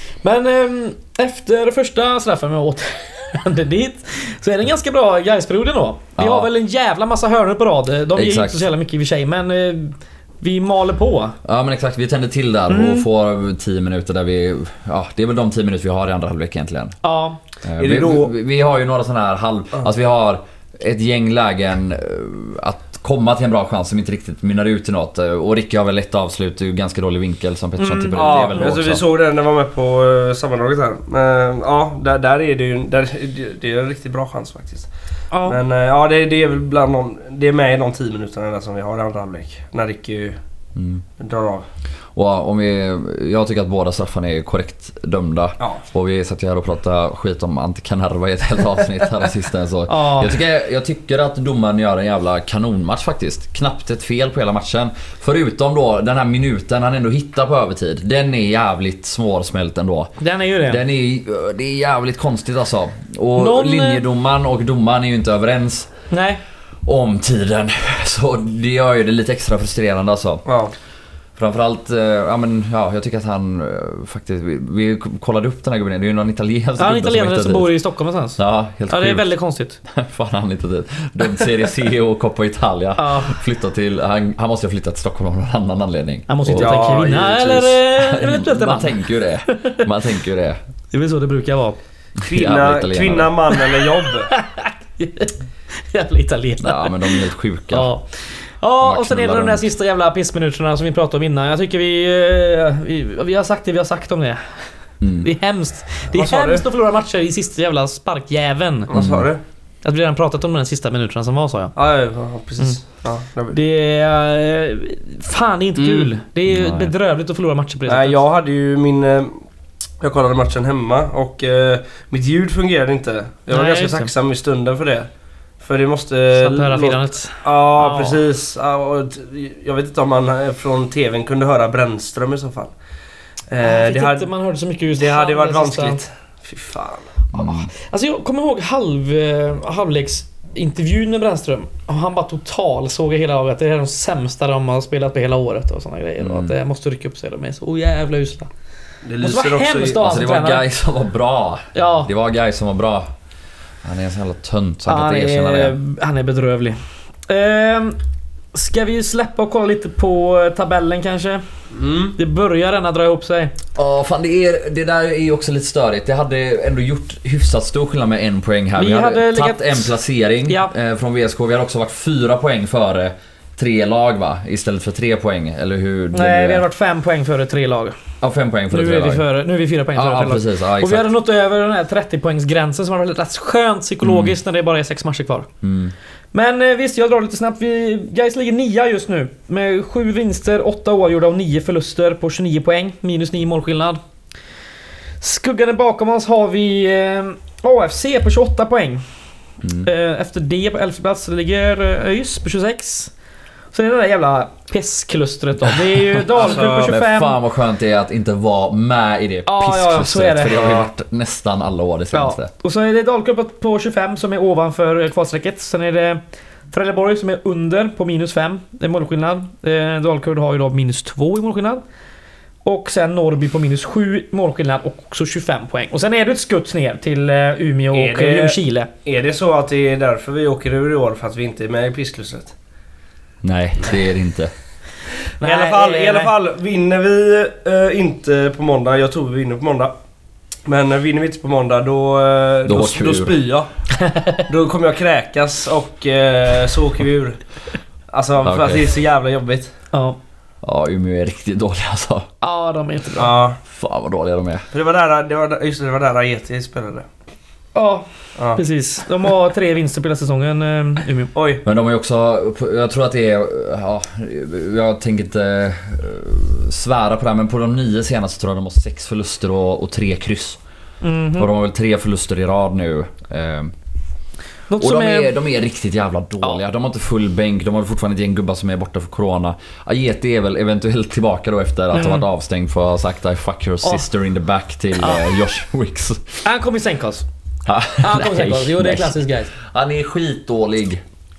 Men ehm, efter första straffen med återvänder dit så är det en ganska bra Gais-period ändå. Vi Ja. har väl en jävla massa hörnor på rad. De ger ju Exakt. inte så jävla mycket i och för sig men eh, vi maler på. Ja men exakt, vi tänder till där Mm. och får 10 minuter där vi... Ja, det är väl de 10 minuter vi har i andra halvlek egentligen. Ja. Eh, det vi, då- vi, vi har ju några sådana här halv... Alltså vi har ett gäng lägen eh, att komma till en bra chans som inte riktigt mynnar ut i något. Eh, Och Ricky har väl ett avslut ur ganska dålig vinkel som Pettersson mm, tippar ut. det är väl då alltså, också. vi såg den när jag var med på uh, sammandraget här. Eh, ja, där, där är det ju där, det- det är en riktigt bra chans faktiskt. ja. Men eh, ja, det, det är väl bland de, Det är med i de 10 minuterna där som vi har i andra halvlek. När Ricky Mm. drar av. Och om vi, jag tycker att båda straffarna är korrekt dömda. Ja. Och vi satt ju här och pratade skit om Ante Kanerva i ett helt avsnitt här sisten. Så Ja. jag, tycker, jag tycker att domaren gör en jävla kanonmatch faktiskt. Knappt ett fel på hela matchen. Förutom då den här minuten han ändå hittar på övertid. Den är jävligt svårsmält ändå. Den är ju det. Den är, det är jävligt konstigt alltså. Och Någon- eh, linjedomaren och domaren är ju inte överens Nej. om tiden. Så det gör ju det lite extra frustrerande alltså. Ja. Framförallt, eh, ja men ja, jag tycker att han eh, faktiskt, vi, vi kollade upp den här gubben, det är ju någon italiensk Ja, en gubbe italienare hittade som dit. bor i Stockholm någonstans. Ja, helt Ja, det är sjukt. väldigt konstigt. Fan han hittade dit. Dömd Serie C och Coppa Italia. Ja. Flyttat till, han, han måste ju ha flyttat till Stockholm av någon annan anledning. Han måste inte Ja, ta en kvinna eller givetvis. eh, eventuellt en Man man. tänker ju det. Man tänker ju det. Det är väl så det brukar vara. Jävla Kvinna, italienare. kvinna, man eller jobb. Jävla italienare. Ja men de är helt sjuka. Ja. Man Ja, och sen är det knullar de där runt. sista jävla pissminuterna som vi pratade om innan. Jag tycker vi... eh, Vi, vi har sagt det vi har sagt om det. Mm. Det är hemskt. Det Vad är sa hemskt du? Mm. att förlora matcher i sista jävla sparkjäveln. Vad sa du? Att vi redan pratat om de där sista minuterna som var sa jag. Ja, ja, ja precis. Ja, det var- Det är... eh, Fan, det är inte Mm. kul. Det är Nej. bedrövligt att förlora matcher på det Nej, sättet. jag hade ju min... eh, Jag kollade matchen hemma och eh, mitt ljud fungerade inte. Jag var Nej, just ganska det. tacksam i stunden för det. För det måste... Slapp höra låta- firandet. Ja, Ja. precis. Ja, och t- jag vet inte om man eh, från TVn kunde höra Brännström i så fall. Eh, Jag vet det, hade, inte, man hörde så mycket just det han, hade varit den sista- vanskligt. Fy fan. Mm. Alltså jag kommer ihåg halv, eh, halvleksintervjun med Brännström. Och han bara total såg hela av att det är de sämsta de har spelat på hela året och sådana grejer. Och Mm. att det måste rycka upp sig. De är så oh, jävla usla. Det Måste vara lyser också hemskt i... att ha Alltså det som var tränare. guys som var bra. Ja. Det var guys som var bra. Han är en sån jävla tönt så han Han kan inte erkänna det. är, han är bedrövlig. Ehm, ska vi släppa och kolla lite på eh, tabellen kanske? Mm. Det börjar redan dra ihop sig. Ja fan det, är, det där är ju också lite störigt. Det hade ändå gjort hyfsat stor skillnad med en poäng här. Vi Vi, hade, hade tagit legat- en placering Ja. eh, från VSK. Vi hade också varit fyra poäng före tre lag va? Istället för tre poäng. Eller hur? det nu Nej, är. vi har varit fem poäng före tre lag. Ja, fem poäng före Nu tre är, vi lag. före, nu är vi fyra poäng före Ja, tre ja lag. precis. Ja, Och vi exakt. hade nått över den här 30-poängsgränsen som var väldigt rätt skönt psykologiskt när det bara är sex matcher kvar. Mm. Men eh, visst, jag drar lite snabbt. Vi, guys ligger nia just nu. Med sju vinster, åtta oavgjorda och nio förluster på 29 poäng. Minus 9 målskillnad. Skuggande bakom oss har vi eh, AFC på 28 poäng. Mm. Eh, efter det på 11 plats ligger eh, ÖIS på 26. Sen är det där jävla pissklustret då. Det är ju Dalkurd Alltså, på Men 25. fan vad skönt det är att inte vara med i det Ja, ja, pissklustret. så är det. För det har vi Ja. varit nästan alla år det senaste. Ja. Och så är det Dalkurd på 25 som är ovanför eh, kvalstrecket. Sen är det Trelleborg som är under på minus 5 i målskillnad. Eh, Dalkurd har ju då minus 2 i målskillnad. Och sen Norrby på minus 7 i målskillnad och också 25 poäng. Och sen är det ett skutt ner till eh, Umeå Är och det- det... Ljungskile. Är det så att det är därför vi åker ur i år? För att vi inte är med i pissklustret? Nej, det är det inte. I alla fall, eh, i alla nej. fall vinner vi eh, inte på måndag. Jag tror vi vinner på måndag. Men eh, vinner vi inte på måndag då, Då eh, då, åker vi då, ur. spyr jag. då kommer jag kräkas och eh, så åker vi ur. Alltså för Okej. att det är så jävla jobbigt. Ja. Ja, Umeå är riktigt dåliga alltså. ja, de är inte bra. Ja. Fan vad dåliga de är. För det var där, det var, där- just det, det var där Aieti spelade. Ja, Ja. precis. De har tre vinster på hela säsongen, eh, Umeå. Oj. Men de har ju också, jag tror att det är, ja, jag tänker inte eh, svära på det här men på de nio senaste tror jag de har sex förluster och, och tre kryss. Mhm. Och de har väl tre förluster i rad nu. Eh, Något Och som de är... är, de är riktigt jävla dåliga. De har inte full bänk, de har fortfarande ett gäng gubbar som är borta för Corona. Ajeti är väl eventuellt tillbaka då efter att ha Mm. varit avstängd för att ha sagt I fuck your Ja. sister in the back till eh, Josh Wicks. Han kommer sänka oss. Ja, Han kommer nej, sänka oss. Jo, det är nej. klassiskt guys. Han är skitdålig.